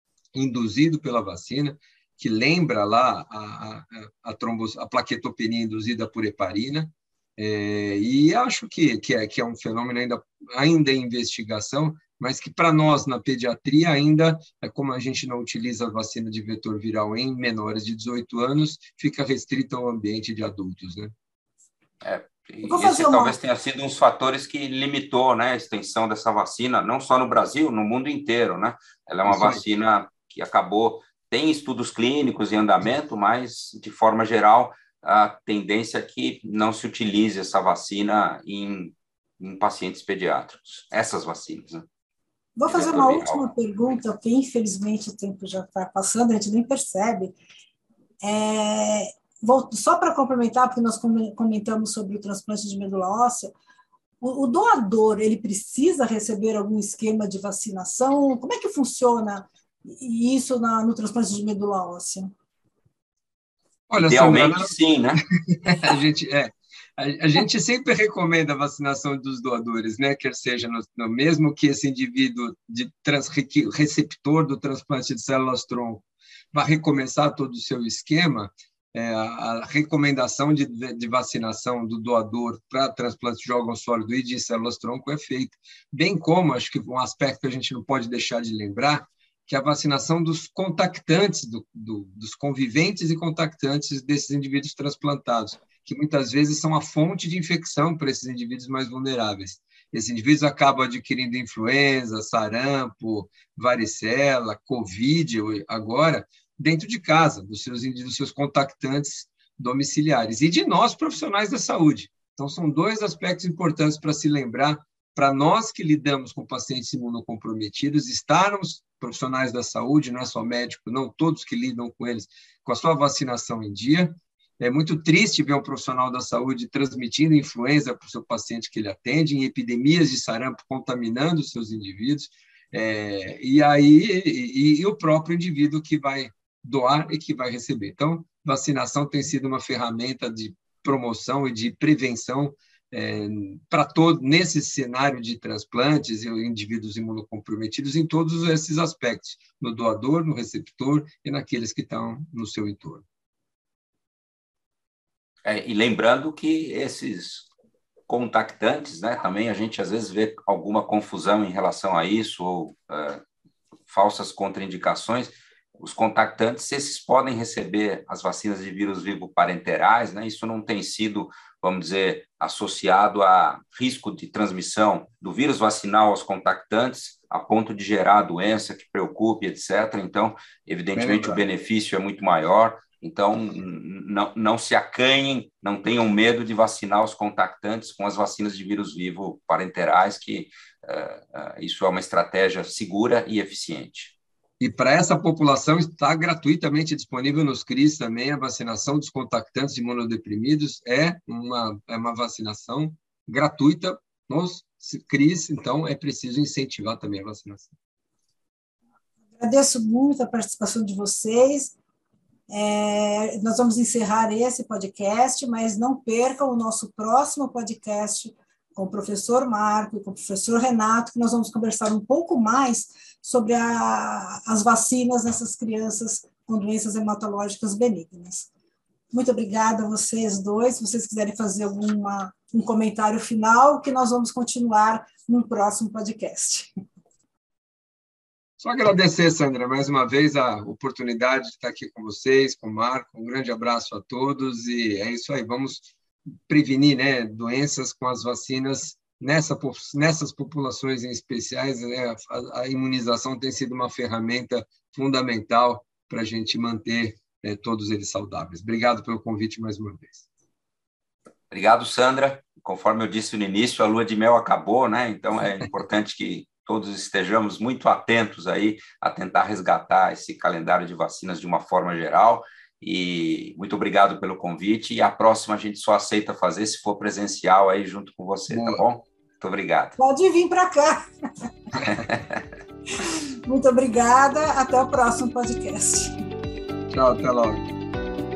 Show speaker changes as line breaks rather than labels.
induzido pela vacina, que lembra lá a, a, a, a plaquetopenia induzida por heparina, é, e acho que, que, é, que é um fenômeno ainda, ainda em investigação, mas que para nós na pediatria ainda, é como a gente não utiliza a vacina de vetor viral em menores de 18 anos, fica restrita ao ambiente de adultos, né?
É, esse uma... talvez tenha sido um dos fatores que limitou né, a extensão dessa vacina, não só no Brasil, no mundo inteiro. Né? Ela é uma Isso vacina que acabou, tem estudos clínicos em andamento, mas, de forma geral, a tendência é que não se utilize essa vacina em, em pacientes pediátricos, essas vacinas. Né?
Vou fazer uma última pergunta, porque infelizmente o tempo já está passando, a gente nem percebe. É, vou, só para complementar, porque nós comentamos sobre o transplante de medula óssea, o, o, doador ele precisa receber algum esquema de vacinação? Como é que funciona isso na, no transplante de medula óssea?
Olha, Idealmente, sim, né?
a gente é. A, gente sempre recomenda a vacinação dos doadores, né? Quer seja no, no mesmo que esse indivíduo de trans, receptor do transplante de células tronco vá recomeçar todo o seu esquema, é, a recomendação de, de, vacinação do doador para transplante de órgão sólido e de células-tronco é feita. Bem como, acho que um aspecto que a gente não pode deixar de lembrar, que a vacinação dos contactantes, do, do, dos conviventes e contactantes desses indivíduos transplantados, que muitas vezes são a fonte de infecção para esses indivíduos mais vulneráveis. Esses indivíduos acabam adquirindo influenza, sarampo, varicela, covid agora, dentro de casa, dos seus, dos seus contactantes domiciliares e de nós, profissionais da saúde. Então, são dois aspectos importantes para se lembrar, para nós que lidamos com pacientes imunocomprometidos, estarmos profissionais da saúde, não é só médico, não, todos que lidam com eles, com a sua vacinação em dia. É muito triste ver um profissional da saúde transmitindo influenza para o seu paciente que ele atende, em epidemias de sarampo contaminando os seus indivíduos, é, e aí e, e o próprio indivíduo que vai doar e que vai receber. Então, vacinação tem sido uma ferramenta de promoção e de prevenção é, para todo nesse cenário de transplantes e indivíduos imunocomprometidos em todos esses aspectos, no doador, no receptor e naqueles que estão no seu entorno.
É, e lembrando que esses contactantes, né, também a gente às vezes vê alguma confusão em relação a isso ou uh, falsas contraindicações os contactantes, esses podem receber as vacinas de vírus vivo parenterais, né? Isso não tem sido, vamos dizer, associado a risco de transmissão do vírus vacinal aos contactantes, a ponto de gerar doença que preocupe, etc. Então, evidentemente, o benefício é muito maior. Então, não, não se acanhem, não tenham medo de vacinar os contactantes com as vacinas de vírus vivo parenterais, que uh, uh, isso é uma estratégia segura e eficiente.
E para essa população está gratuitamente disponível nos CRIs também a vacinação dos contactantes imunodeprimidos é uma, é uma vacinação gratuita nos CRIs, então é preciso incentivar também a vacinação.
Agradeço muito a participação de vocês. É, nós vamos encerrar esse podcast, mas não percam o nosso próximo podcast com o professor Marco e com o professor Renato, que nós vamos conversar um pouco mais sobre a, as vacinas nessas crianças com doenças hematológicas benignas. Muito obrigada a vocês dois. Se vocês quiserem fazer alguma, um comentário final, que nós vamos continuar no próximo podcast.
Só agradecer, Sandra, mais uma vez a oportunidade de estar aqui com vocês, com o Marco. Um grande abraço a todos e é isso aí. Vamos prevenir né, doenças com as vacinas nessa, nessas populações em especiais. Né, a, a, imunização tem sido uma ferramenta fundamental para a gente manter né, todos eles saudáveis. Obrigado pelo convite mais uma vez.
Obrigado, Sandra. Conforme eu disse no início, a lua de mel acabou, né? Então é importante que todos estejamos muito atentos aí a tentar resgatar esse calendário de vacinas de uma forma geral e muito obrigado pelo convite. E a próxima a gente só aceita fazer se for presencial aí junto com você, tá Boa. tá bom? Muito obrigado.
Pode vir para cá. muito obrigada. Até o próximo podcast.
Tchau, até logo.